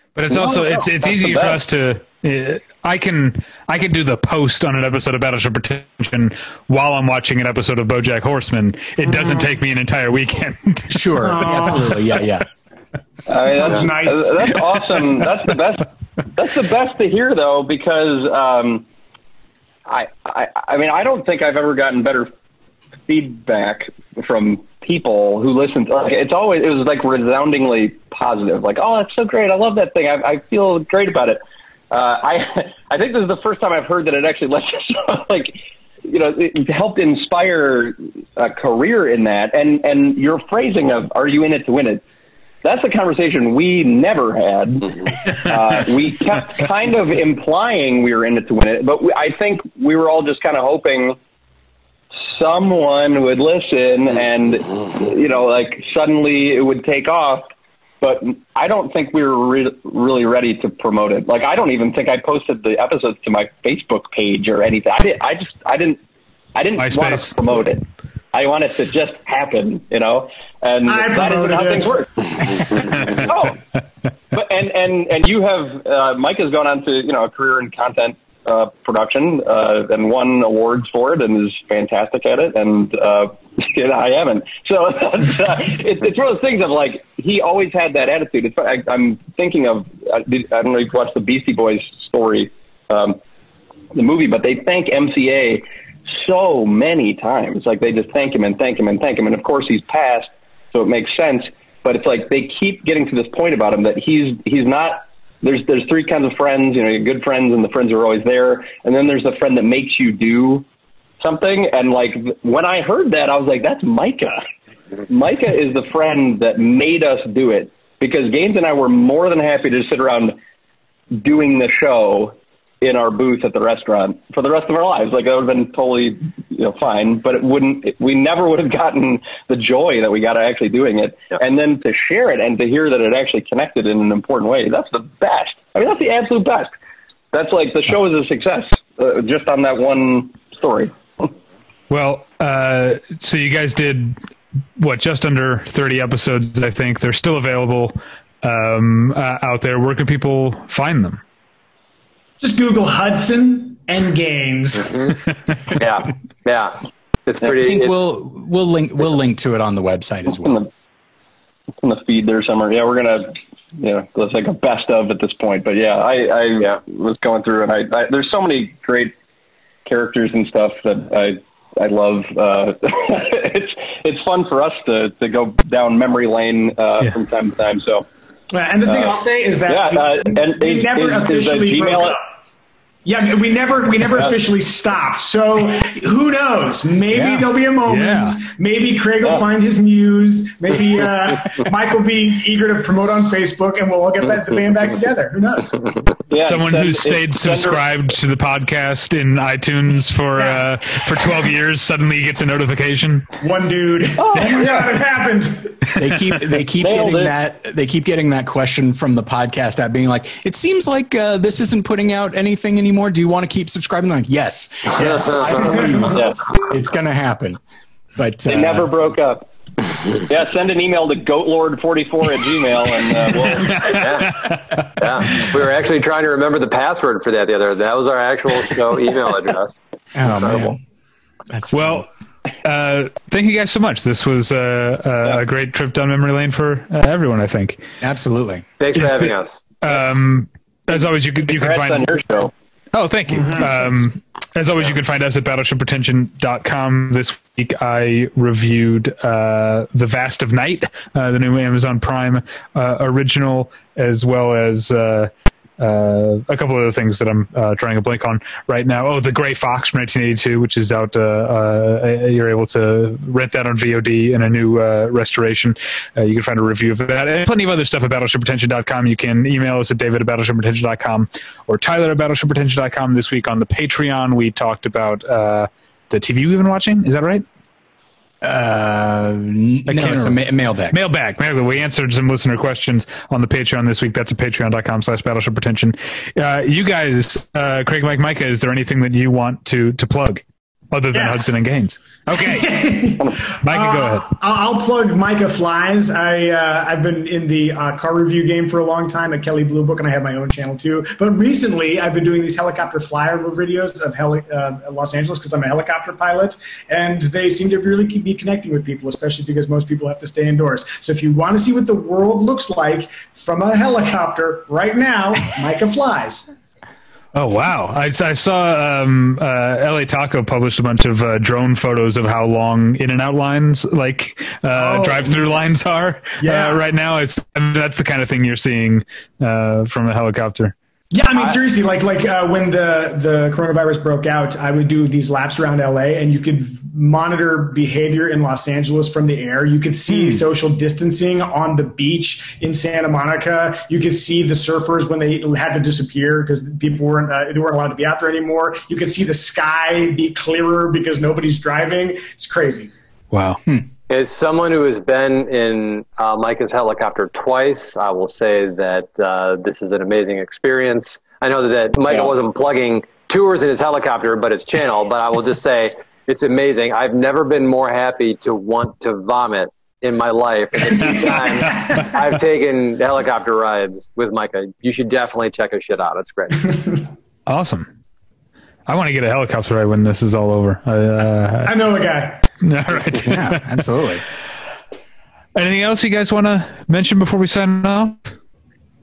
But it's also it's it's easy for us to. Uh, I can I can do the post on an episode of Battleship Pretension while I'm watching an episode of BoJack Horseman. It doesn't take me an entire weekend. sure, absolutely, yeah, yeah. I mean, that's, that's nice. That's awesome. That's the best. That's the best to hear, though, because um, I, I, I mean, I don't think I've ever gotten better feedback from people who listen to like, it's always it was like resoundingly positive like oh that's so great i love that thing i, I feel great about it uh, i i think this is the first time i've heard that it actually lets like you know it helped inspire a career in that and and your phrasing of are you in it to win it that's a conversation we never had. Mm-hmm. Uh, we kept kind of implying we were in it to win it, but we, I think we were all just kind of hoping someone would listen and you know like suddenly it would take off but I don't think we were re- really ready to promote it. Like I don't even think I posted the episodes to my Facebook page or anything. I did. I just I didn't I didn't MySpace. want to promote it. I want it to just happen, you know. And I that isn't how things work. no, but and and and you have uh, Mike has gone on to you know a career in content uh, production uh, and won awards for it and is fantastic at it. And uh, I haven't. So it's, uh, it's, it's one of those things of like he always had that attitude. It's, I, I'm thinking of I, I don't know if you watched the Beastie Boys story, um, the movie, but they thank MCA so many times. Like they just thank him and thank him and thank him. And of course he's passed, so it makes sense. But it's like they keep getting to this point about him that he's he's not there's there's three kinds of friends. You know, good friends and the friends are always there, and then there's the friend that makes you do something. And like when I heard that, I was like, that's Micah. Micah is the friend that made us do it because Gaines and I were more than happy to sit around doing the show in our booth at the restaurant for the rest of our lives. Like that would have been totally, you know, fine, but it wouldn't, it, we never would have gotten the joy that we got actually doing it. Yep. And then to share it and to hear that it actually connected in an important way. That's the best. I mean, that's the absolute best. That's like the show is a success uh, just on that one story. well, uh, so you guys did what, just under 30 episodes, I think. They're still available um, uh, out there. Where can people find them? Just Google Hudson and Gaines. Mm-hmm. yeah, yeah, it's pretty. I think we'll we'll link we'll link to it on the website as well. It's in the feed there somewhere. Yeah, we're gonna you know, it's like a best of at this point. But yeah, I, I yeah. was going through and I, I, there's so many great characters and stuff that I I love. Uh, it's it's fun for us to to go down memory lane uh, yeah. from time to time. So and the thing uh, I'll say is that yeah, we, uh, and we is, never is, officially is broke up. Yeah, we never we never officially stopped. So who knows? Maybe yeah. there'll be a moment. Yeah. Maybe Craig will yeah. find his muse. Maybe uh, Mike will be eager to promote on Facebook, and we'll all get that, the band back together. Who knows? Yeah, Someone who's stayed subscribed to the podcast in iTunes for uh, for twelve years suddenly gets a notification. One dude. Oh, yeah, it happened. They keep they keep Nailed getting it. that they keep getting that question from the podcast app, being like, "It seems like uh, this isn't putting out anything anymore." Anymore? Do you want to keep subscribing? I'm like, yes, yes, I believe yes. it's going to happen. But it uh, never broke up. yeah, send an email to goatlord44 at gmail and uh, we'll, yeah. yeah. We were actually trying to remember the password for that the other. That was our actual show email address. Oh man, that's well. Uh, thank you guys so much. This was uh, uh, a great trip down memory lane for uh, everyone. I think. Absolutely. Thanks for having us. Um, as always, you can you can find on your show. Oh, thank you. Mm-hmm. Um, as always, you can find us at battleshippretension.com. This week I reviewed uh, The Vast of Night, uh, the new Amazon Prime uh, original, as well as uh, uh, a couple of other things that I'm uh, trying to blank on right now. Oh, The Gray Fox from 1982, which is out. Uh, uh, you're able to rent that on VOD in a new uh, restoration. you can find a review of that and plenty of other stuff at battleshippretension.com. You can email us at david at battleshippretension.com or tyler at battleshippretension.com. This week on the Patreon, we talked about the TV we've been watching. Is that right? Uh, no, it's a ma- mailbag. Mailbag. Mailbag. We answered some listener questions on the Patreon this week. That's at patreon.com slash battleship pretension. Uh, you guys, uh, Craig, Mike, Micah, is there anything that you want to, to plug other than yes. Hudson and Gaines? Okay, Micah, uh, go ahead. I'll plug Micah Flies. I uh, I've been in the uh, car review game for a long time at Kelley Blue Book, and I have my own channel too. But recently, I've been doing these helicopter flyover videos of heli- uh, Los Angeles because I'm a helicopter pilot, and they seem to really be connecting with people, especially because most people have to stay indoors. So if you want to see what the world looks like from a helicopter right now, Micah Flies. Oh wow! I, I saw um, uh, LA Taco published a bunch of uh, drone photos of how long In-N-Out lines, like uh, oh, drive-through lines, are uh, yeah. right now. It's that's the kind of thing you're seeing uh, from a helicopter. Yeah, I mean, seriously, like like uh, when the the coronavirus broke out, I would do these laps around LA, and you could monitor behavior in Los Angeles from the air. You could see mm. social distancing on the beach in Santa Monica. You could see the surfers when they had to disappear because people weren't uh, they weren't allowed to be out there anymore. You could see the sky be clearer because nobody's driving. It's crazy. Wow. Hmm. As someone who has been in uh, Micah's helicopter twice, I will say that uh, this is an amazing experience. I know that Micah yeah. wasn't plugging tours in his helicopter, but it's channel. but I will just say it's amazing. I've never been more happy to want to vomit in my life. And the time I've taken helicopter rides with Micah, you should definitely check his shit out. It's great. awesome. I want to get a helicopter ride when this is all over. I, uh, I know a guy. All right. yeah, absolutely. Anything else you guys want to mention before we sign off?